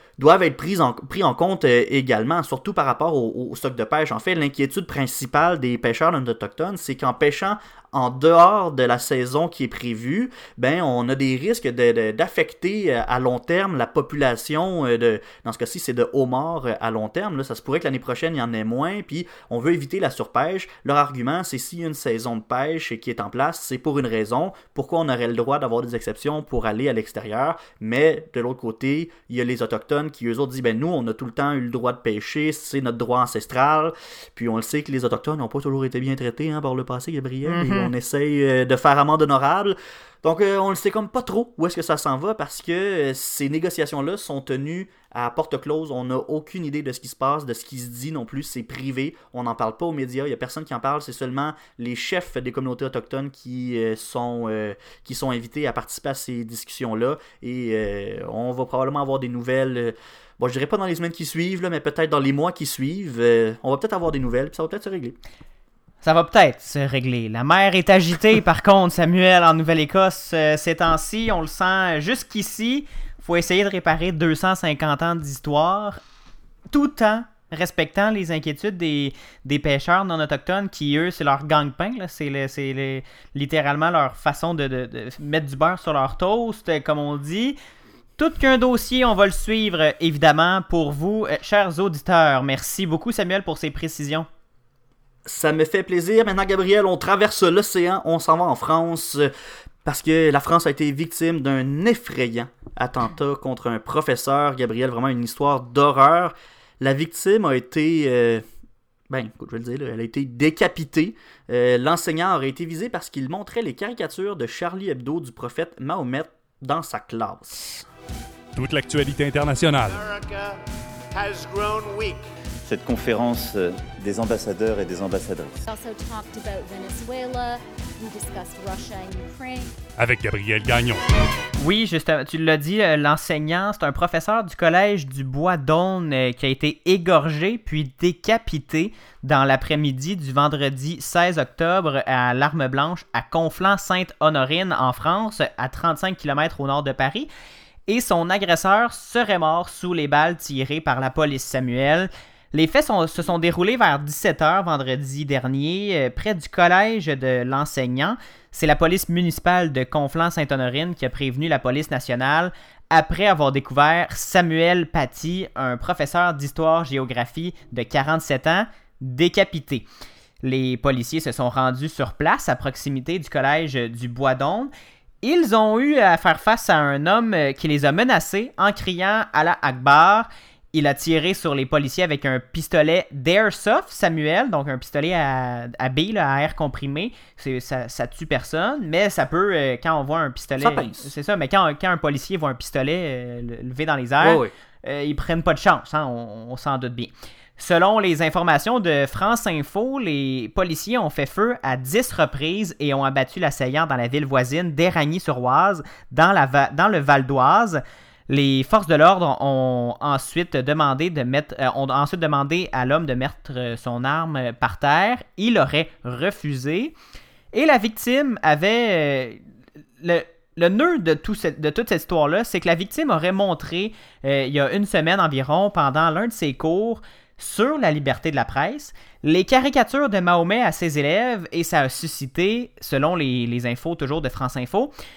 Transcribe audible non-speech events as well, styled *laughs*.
doivent être pris en, compte euh, également, surtout par rapport au, au stock de pêche. En fait, l'inquiétude principale des pêcheurs non autochtones, c'est qu'en pêchant en dehors de la saison qui est prévue, ben on a des risques de- de- d'affecter euh, à long terme la population euh, de dans ce cas-ci c'est de homards euh, à long terme là, ça se pourrait que l'année prochaine il y en ait moins puis on veut éviter la surpêche. Leur argument c'est a une saison de pêche qui est en place, c'est pour une raison. Pourquoi on aurait le droit d'avoir des exceptions pour aller à l'extérieur, mais de l'autre côté, il y a les autochtones qui eux autres disent ben nous on a tout le temps eu le droit de pêcher, c'est notre droit ancestral. Puis on le sait que les autochtones n'ont pas toujours été bien traités hein, par le passé, Gabriel. On essaye euh, de faire amende honorable. Donc euh, on ne sait comme pas trop où est-ce que ça s'en va parce que euh, ces négociations-là sont tenues à porte close. On n'a aucune idée de ce qui se passe, de ce qui se dit non plus. C'est privé. On n'en parle pas aux médias. Il n'y a personne qui en parle. C'est seulement les chefs des communautés autochtones qui, euh, sont, qui sont invités à participer à ces discussions-là. Et on va probablement avoir des nouvelles. Bon, je dirais pas dans les semaines qui suivent, là, mais peut-être dans les mois qui suivent. on va peut-être avoir des nouvelles, puis ça va peut-être se régler. Ça va peut-être se régler. La mer est agitée, *laughs* par contre, Samuel, en Nouvelle-Écosse, euh, ces temps-ci. On le sent jusqu'ici. faut essayer de réparer 250 ans d'histoire, tout en respectant les inquiétudes des, pêcheurs non autochtones qui, eux, c'est leur gang-pain. C'est le- c'est le- littéralement leur façon de, de- de mettre du beurre sur leur toast, euh, comme on dit. Tout qu'un dossier, on va le suivre, euh, évidemment, pour vous, euh, chers auditeurs. Merci beaucoup, Samuel, pour ces précisions. Ça me fait plaisir. Maintenant, Gabriel, on traverse l'océan, on s'en va en France euh, parce que la France a été victime d'un effrayant attentat contre un professeur. Gabriel, vraiment une histoire d'horreur. La victime a été... euh, ben, écoute, je vais le dire, là, elle a été décapitée. Euh, L'enseignant aurait été visé parce qu'il montrait les caricatures de Charlie Hebdo du prophète Mahomet dans sa classe. Toute l'actualité internationale. America has grown weak. Cette conférence euh, des ambassadeurs et des ambassadrices. We also talked about Venezuela. We discussed Russia and Ukraine. Avec Gabriel Gagnon. Oui, justement, tu l'as dit, euh, l'enseignant, c'est un professeur du collège du Bois d'Aulne euh, qui a été égorgé puis décapité dans l'après-midi du vendredi 16 octobre à l'Arme Blanche à Conflans-Sainte-Honorine en France, à 35 km au nord de Paris. Et son agresseur serait mort sous les balles tirées par la police Samuel. Les faits se sont déroulés vers 17h vendredi dernier, euh, près du collège de l'enseignant. c'est la police municipale de Conflans-Sainte-Honorine qui a prévenu la police nationale après avoir découvert Samuel Paty, un professeur d'histoire-géographie de 47 ans, décapité. Les policiers se sont rendus sur place à proximité du collège du Bois d'Onde. Ils ont eu à faire face à un homme euh, qui les a menacés en criant à la Akbar. Il a tiré sur les policiers avec un pistolet d'Airsoft, Samuel, donc un pistolet à, à à air comprimé. C'est- Ça, ça tue personne, mais ça peut, euh, quand on voit un pistolet. C'est ça, mais quand, quand un policier voit un pistolet euh, le- levé dans les airs, ouais. euh, ils prennent pas de chance, hein, on, on s'en doute bien. Selon les informations de France Info, les policiers ont fait feu à 10 reprises et ont abattu l'assaillant dans la ville voisine d'Éragny-sur-Oise, dans, la Va- dans le Val d'Oise. Les forces de l'ordre ont ensuite demandé euh, à l'homme de mettre euh, son arme euh, par terre. Il aurait refusé. Et la victime avait le, nœud de, toute cette histoire-là, c'est que la victime aurait montré, il y a une semaine environ, pendant l'un de ses cours sur la liberté de la presse, les caricatures de Mahomet à ses élèves, et ça a suscité, selon les infos toujours de France Info,